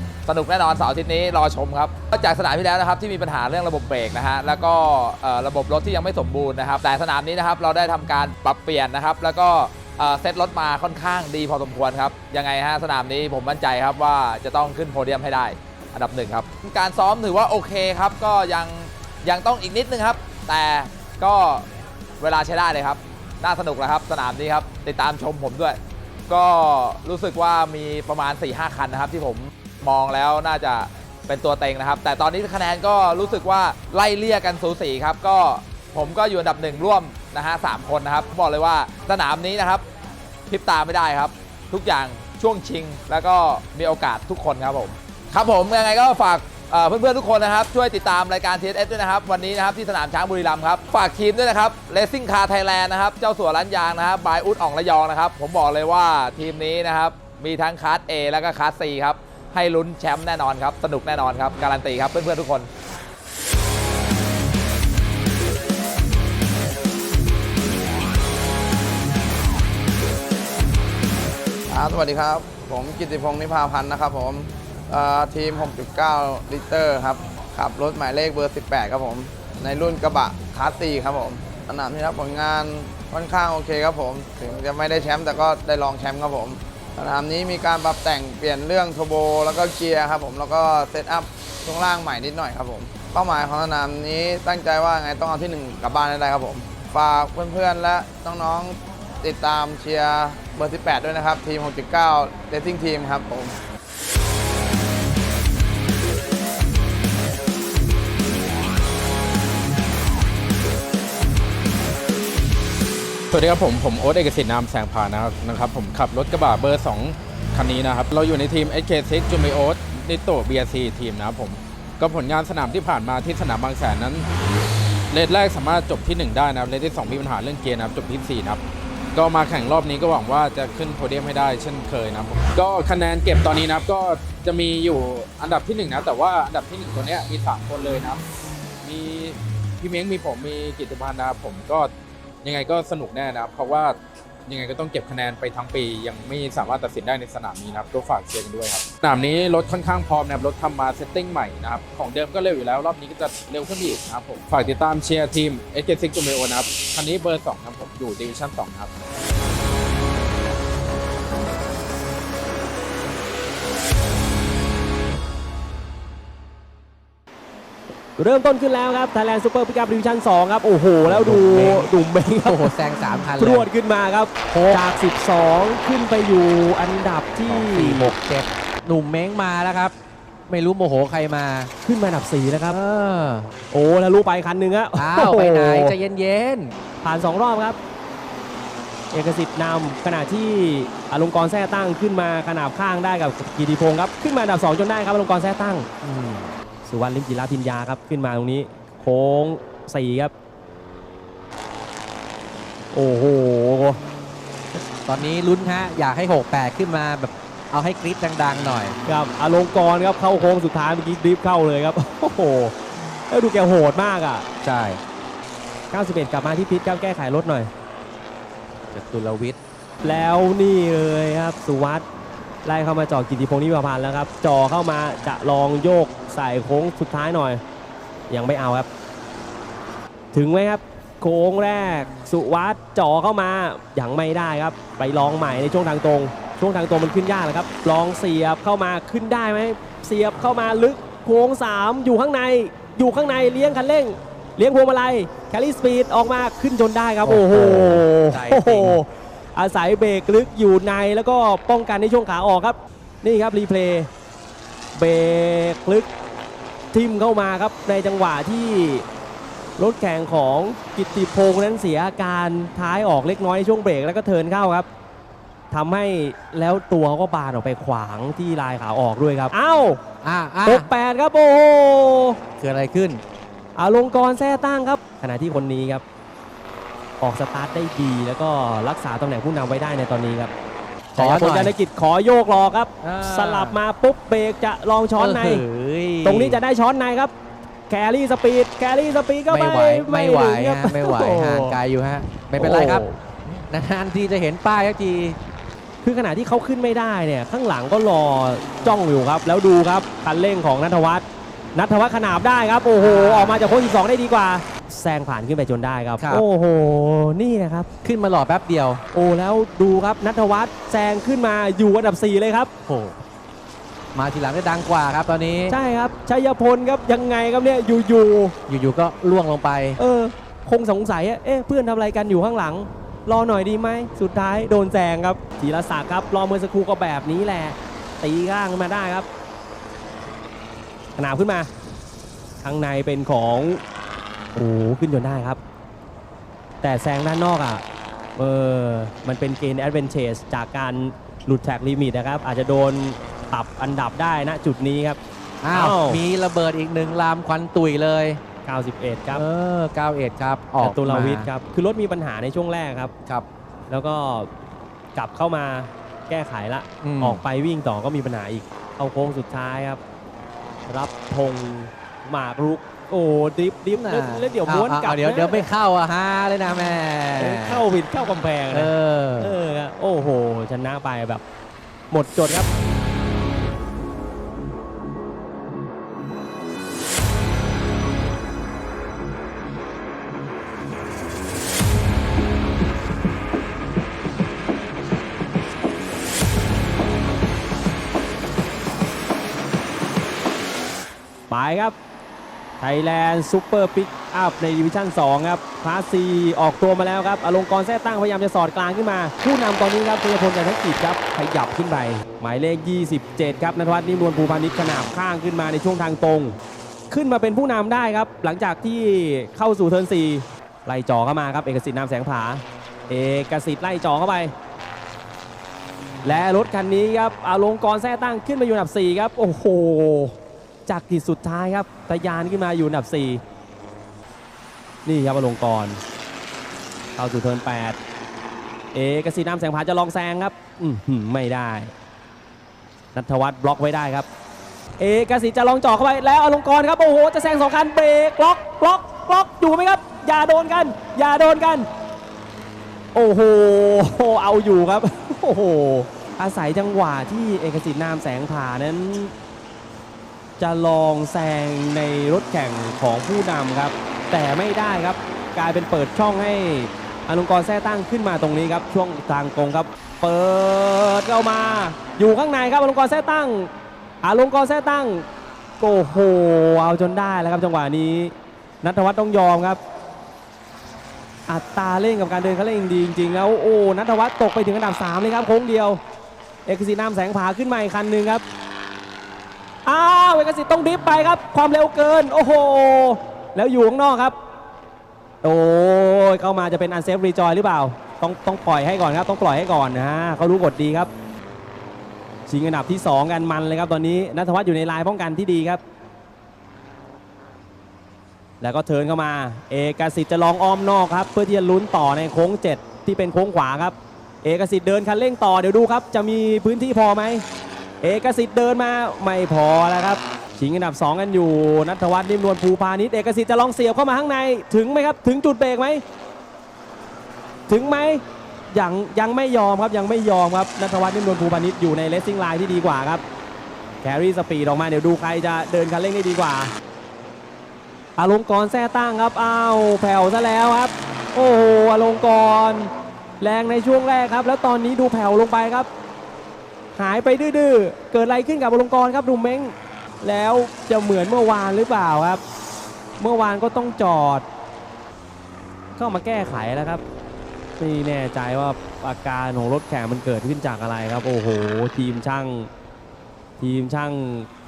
สนุกแน่นอนเสาร์อาทิตย์นี้รอชมครับจากสนามที่แล้วนะครับที่มีปัญหาเรื่องระบบเบรกนะฮะแล้วก็ระบบรถที่ยังไม่สมบูรณ์นะครับ แต่สนามนี้นะครับเราได้ทำการปรับเปลี่ยนนะครับ แล้วก็ เซตรถมาค่อนข้างดีพอสมควรครับ ยังไงฮะสนามนี้ผมมั่นใจครับว่าจะต้องขึ้นโพเดียมให้ได้อันดับหนึ่งครับ การซ้อมถือว่าโอเคครับ ก็ยังยังต้องอีกนิดนึงครับ แต่ก็เวลาใช้ได้เลยครับ น่าสนุกแล้วครับ สนามนี้ครับ ติดตามชมผมด้วย ก็รู้สึกว่ามีประมาณ 4-5 คันนะครับ ที่ผมมองแล้วน่าจะเป็นตัวเต็งนะครับ แต่ตอนนี้คะแนนก็รู้สึกว่าไล่เลี่ยกันสูสีครับ ก็ผมก็อยู่อันดับหนึ่งร่วมนะฮะสามคนนะครับ บอกเลยว่าสนามนี้นะครับ พริบตาไม่ได้ครับ ทุกอย่างช่วงชิง แล้วก็มีโอกาสทุกคนครับผม ครับผมยังไงก็ฝากเพื่อนๆทุกคนนะครับ ช่วยติดตามรายการ TSS ด้วยนะครับ วันนี้นะครับที่สนามช้างบุรีรัมย์ครับ ฝากทีมด้วยนะครับ Racing Car Thailand นะครับ เจ้าสัวร้านยางนะครับบายอุดอ่องระยองนะครับ ผมบอกเลยว่าทีมนี้นะครับ มีทั้งคลาส A แล้วก็คลาส C ครับ ให้ลุ้นแชมป์แน่นอนครับ สนุกแน่นอนครับ การันตีครับเพื่อนๆทุกคน ครับสวัสดีครับ ผมกิติพงศ์นิพาพันธ์นะครับผมทีม 6.9 ลิตรครับขับรถหมายเลขเบอร์ 18 ครับผม ในรุ่นกระบะคาสซีครับผมสนามที่รับผลงานค่อนข้างโอเคครับผม ถึงจะไม่ได้แชมป์แต่ก็ได้รองแชมป์ครับผมสนามนี้มีการปรับแต่งเปลี่ยนเรื่องโทโบแล้วก็เกียร์ครับผมแล้วก็เซตอัพช่วงล่างใหม่นิดหน่อยครับผมเป้าหมายของสนามนี้ตั้งใจว่าไงต้องเอาที่หนึ่งกลับบ้านได้ครับผม ฝากเพื่อนๆและน้องๆติดตามเชียร์ เบอร์ 18 ด้วยนะครับ ทีม 6.9 Racing Team ครับผมสวัสดีครับผม ผมโอ๊ตเอกสิทธิ์นามแสงพานะครับนะครับ ผมขับรถกระบะเบอร์ 2 คันนี้นะครับ เราอยู่ในทีม SK6 จูเมโอสนิโต BRC ทีมนะครับผม ก็ผลงานสนามที่ผ่านมาที่สนามบางแสนนั้นเลทแรกสามารถจบที่ 1 ได้นะครับเลทที่ 2 มีปัญหาเรื่องเกียร์นะครับ จบที่ 4 นะครับ ก็มาแข่งรอบนี้ก็หวังว่าจะขึ้นโพเดียมให้ได้เช่นเคยนะครับก็คะแนนเก็บตอนนี้นะครับก็จะมีอยู่อันดับที่1นะแต่ว่าอันดับที่1ตัวเนี้ยมี 3 คนเลยนะครับมีพี่เม้งมีผมมีกิตติพันธ์นะครับผมก็ยังไงก็สนุกแน่นะครับเพราะว่า ยังไงก็ต้องเก็บคะแนนไปทั้งปียังไม่สามารถตัดสินได้ในสนามนี้นะครับก็ฝากเชียร์กันด้วยครับสนามนี้รถค่อนข้างพร้อมนะครับรถทำมาเซตติ้งใหม่นะครับของเดิมก็เร็วอยู่แล้ว รอบนี้ก็จะเร็วขึ้นอีกนะครับผมฝากติดตามเชียร์ทีม s k 6 j u m e o นะครับคันนี้เบอร์2ครับผมอยู่ดิวิชั่น2ครับ เริ่มต้นขึ้นแล้วครับ Thailand Super Pickup Division 2ครับ โอ้โห แล้วดูดุ่มเบงครับโอ้โหแซงสามคันพเลรยวดขึ้นมาครับ จาก 12 ขึ้นไปอยู่อันดับที่สี่หกเจ็ดหนุ่มเม้งมาแล้วครับ ไม่รู้โมโหใครมาขึ้นมาอันดับ4แล้วครับเออโอ้แล้วรู้ไปคันหนึ่งอะอ้าวไปไหนโอ้โใจะเย็นผ่าน 2 รอบครับ เอกสิทธิ์นำขณะที่อลงกรณ์แท้ตั้งขึ้นมาขนาบข้างได้กับกิติพงศ์ครับ ขึ้นมาอันดับ 2 จนได้ครับอลงกรณ์แท้ตั้งๆอืม สุวรรณลิมจิราพิญญาครับขึ้นมาตรงนี้โค้งสี่ครับ โอ้โห ตอนนี้ลุ้นฮะ อยากให้ 68 ขึ้นมาแบบเอาให้กรี๊ดดังๆหน่อย ครับอลงกรณ์ครับเข้าโค้งสุดท้ายเมื่อกี้ดริฟต์เข้าเลยครับ โอ้โหแล้วดูแกโหดมากอะ ใช่ 91 กลับมาที่พิษครับแก้ไขรถหน่อยจตุรวิทย์แล้วนี่เลยครับ สุวัสด์ไล่เข้ามาจ่อกิติพงศ์นิพพานธ์แล้วครับจ่อเข้ามาจะลองโยก ใส่โค้งสุดท้ายหน่อย ยังไม่เอาครับ ถึงไหมครับ โค้งแรก สุวัสด์จ่อเข้ามายังไม่ได้ครับ ไปลองใหม่ในช่วงทางตรง ช่วงทางตรงมันขึ้นยากนะครับ ลองเสียบเข้ามาขึ้นได้ไหมเสียบเข้ามาลึกโค้งสามอยู่ข้างใน อยู่ข้างในเลี้ยงคันเร่ง เลี้ยงพวงมาลัยแคลรี่สปีดออกมาขึ้นจนได้ครับ โอ้โหใจโอ้โหจริงอาศัยเบรกลึกอยู่ในแล้วก็ป้องกันในช่วงขาออกครับ นี่ครับรีเพลย์ เบรกลึกทิมเข้ามาครับในจังหวะที่รถแข่งของกิตติพงษ์นั้นเสียอาการท้ายออกเล็กน้อยในช่วงเบรกแล้วก็เทิร์นเข้าครับทำให้แล้วตัวเขาก็บานออกไปขวางที่ลายขาออกด้วยครับ เอ้าอะอะ68ครับโอ้โหเกิดอะไรขึ้นอาลงกรณ์แท้ตั้งครับ ขณะที่คนนี้ครับ ออกสตาร์ทได้ดีแล้วก็รักษาตำแหน่งผู้นำไว้ได้ในตอนนี้ครับ ขอขอหน่ผอยลการกิจขอโยกรอครับอ่าสลับมาปุ๊บเบรกจะลองช้อนในเอ้ยตรงนี้จะได้ช้อนในครับแครี่สปีดแครี่สปีดก็ไม่ไม่ไหวไม่ไหวถึงครับฮะไม่ไหวโอ้โห่างไกลอยู่ฮะไม่เป็นไรครับโอ้นานๆทีจะเห็นป้ายสักทีคือขณะที่เขาขึ้นไม่ได้เนี่ยข้างหลังก็รอจ้องอยู่ครับ แล้วดูครับคันเร่งของนัทวัฒน์นัทวัฒน์ขนาบได้ครับ โอ้โห ออกมาจากโค้งที่สองได้ดีกว่า แซงผ่านขึ้นไปจนได้ครับ ครับ โอ้โห นี่นะครับ ขึ้นมาหล่อแป๊บเดียว โอ้แล้วดูครับนัทวัฒน์แซงขึ้นมาอยู่อันดับ 4 เลยครับ โอ้โหมาทีหลังได้ดังกว่าครับตอนนี้ ใช่ครับชัยพลครับยังไงครับเนี่ยอยู่อยู่ๆก็ล่วงลงไป ๆเออ คงสงสัยอะเอ๊ะเพื่อนทำอะไรกันอยู่ข้างหลัง รอหน่อยดีไหมสุดท้ายโดนแซงครับธีรศักดิ์ครับรอเมื่อสักครู่ก็แบบนี้แหละตีข้างขึ้นมาได้ครับขนาบขึ้นมาข้างในเป็นของ โอ้โหขึ้นจนได้ครับ แต่แซงด้านนอกอะเออมันเป็นเกณฑ์แอดเวนเ e จากการหลุดแท็กลิมิตนะครับ อาจจะโดนปรับอันดับได้นะจุดนี้ครับ อ้าว อ้าว มีระเบิดอีกหนึ่งลามควันตุยเลย 91 ครับเออ91ครับ ออกจตุรมาวิทย์ครับ คือรถมีปัญหาในช่วงแรกครับ ครับ แล้วก็กลับเข้ามาแก้ไขละมออกไปวิ่งต่อก็มีปัญหาอีก เข้าโค้งสุดท้ายครับ รับธงหมากรุก โอ้ดิฟดิฟน่ะแล้วแล้วเดี๋ยวม้วนอากลับเดี๋ยวนะเดี๋ยวไม่เข้าอะฮะเลยนะแม่เออเข้าผิดเข้ากำแพงเอนะอเออครับโอ้โหชนะไปแบบ หมดจดครับไปครับ ไทยแลนด์ซูเปอร์ปิกอัพในดิวิชั่น 2 ครับคลาสซีออกตัวมาแล้วครับ อลงกรแท้ตั้งพยายามจะสอดกลางขึ้นมา ผู้นำตอนนี้ครับเทยพลจันทกิจครับ ขยับขึ้นไป หมายเลข 27 ครับนทวัฒน์นิมนวลภูพานิชขนาบข้างขึ้นมาในช่วงทางตรง ขึ้นมาเป็นผู้นำได้ครับ หลังจากที่เข้าสู่เทิร์น4ไล่จ่อเข้ามาครับ เอกสิทธิ์นามแสงผา เอกสิทธิ์ไล่จ่อเข้าไป และรถคันนี้ครับอลงกรแท้ตั้งขึ้นมาอยู่อันดับ4ครับ โอ้โห จากขีดสุดท้ายครับทะยานขึ้นมาอยู่อันดับ 4 นี่ครับอลงกรเข้าสู่เทิร์น8 เอกสิทธิ์นามแสงผาจะลองแซงครับอืไม่ได้ นัทวัฒน์บล็อกไว้ได้ครับ เอกสิทธิ์จะลองเจ่อเข้าไปแล้วอลงกรครับโอ้โหจะแซงสองคันเบรกบล็อกบล็อกบล็อกอยู่ไหมครับ อย่าโดนกัน อย่าโดนกัน โอ้โหเอาอยู่ครับโอ้โหอาศัยจังหวะที่เอกสิทธิ์นามแสงผานั้น จะลองแซงในรถแข่งของผู้นำครับ แต่ไม่ได้ครับกลายเป็นเปิดช่องให้อนุกรแท้ตั้งขึ้นมาตรงนี้ครับ ช่วงทางตรงครับ เปิดเข้ามา อยู่ข้างในครับอนุกรแท้ตั้งอาลงกรแท้ตั้งโอ้โหเอาจนได้แล้วครับจังหวะนี้ นัทวัฒน์ต้องยอมครับ อัตราเร่งกับการเดินเขาเร่งดีจริงๆแล้วโอ้นัทวัฒน์ตกไปถึงอันดับ3เลยครับโค้งเดียว เอกสินามแสงผาขึ้นมาอีกคันหนึ่งครับ อ้าวเอกสิทธิ์ต้องดริฟต์ไปครับ ความเร็วเกิน โอ้โห แล้วอยู่ข้างนอกครับ โอ้ยเข้ามาจะเป็นอันเซฟรีจอยหรือเปล่า ต้องต้องปล่อยให้ก่อนครับ ต้องปล่อยให้ก่อนนะฮะเขารู้กฎดีครับ ชิงอันดับที่ 2 กันมันเลยครับตอนนี้นัทวัฒน์อยู่ในลายป้องกันที่ดีครับ แล้วก็เทินเข้ามา เอกสิทธิ์จะลองอ้อมนอกครับ เพื่อที่จะลุ้นต่อในโค้ง 7 ที่เป็นโค้งขวาครับ เอกสิทธิ์เดินคันเร่งต่อเดี๋ยวดูครับ จะมีพื้นที่พอไหม เอกสิทธิ์เดินมาไม่พอแล้วครับชิงอันดับ 2 กันอยู่นัทวัฒน์นิ่มนวลภูพานิชเอกสิทธิ์จะลองเสียบเข้ามาข้างในถึงไหมครับ ถึงจุดเบรกไหมถึงไหมยังยังไม่ยอมครับยังไม่ยอมครับนัทวัฒน์นิ่มนวลภูพานิชอยู่ในเลสซิ่งไลน์ที่ดีกว่าครับแครี่สปีดออกมาเดี๋ยวดูใครจะเดินคันเร่งได้ดีกว่าอารมณ์กรแท้ตั้งครับอ้าวแผ่วซะแล้วครับ โอ้โหอารมณ์กร แรงในช่วงแรกครับ แล้วตอนนี้ดูแผ่วลงไปครับ หายไปดื้อๆเกิดอะไรขึ้นกับอลงกรครับดูเม้งแล้วจะเหมือนเมื่อวานหรือเปล่าครับ เมื่อวานก็ต้องจอด เข้ามาแก้ไขแล้วครับไม่แน่ใจว่าอาการของรถแข่งมันเกิดขึ้นจากอะไรครับ โอ้โห ทีมช่าง ทีมช่าง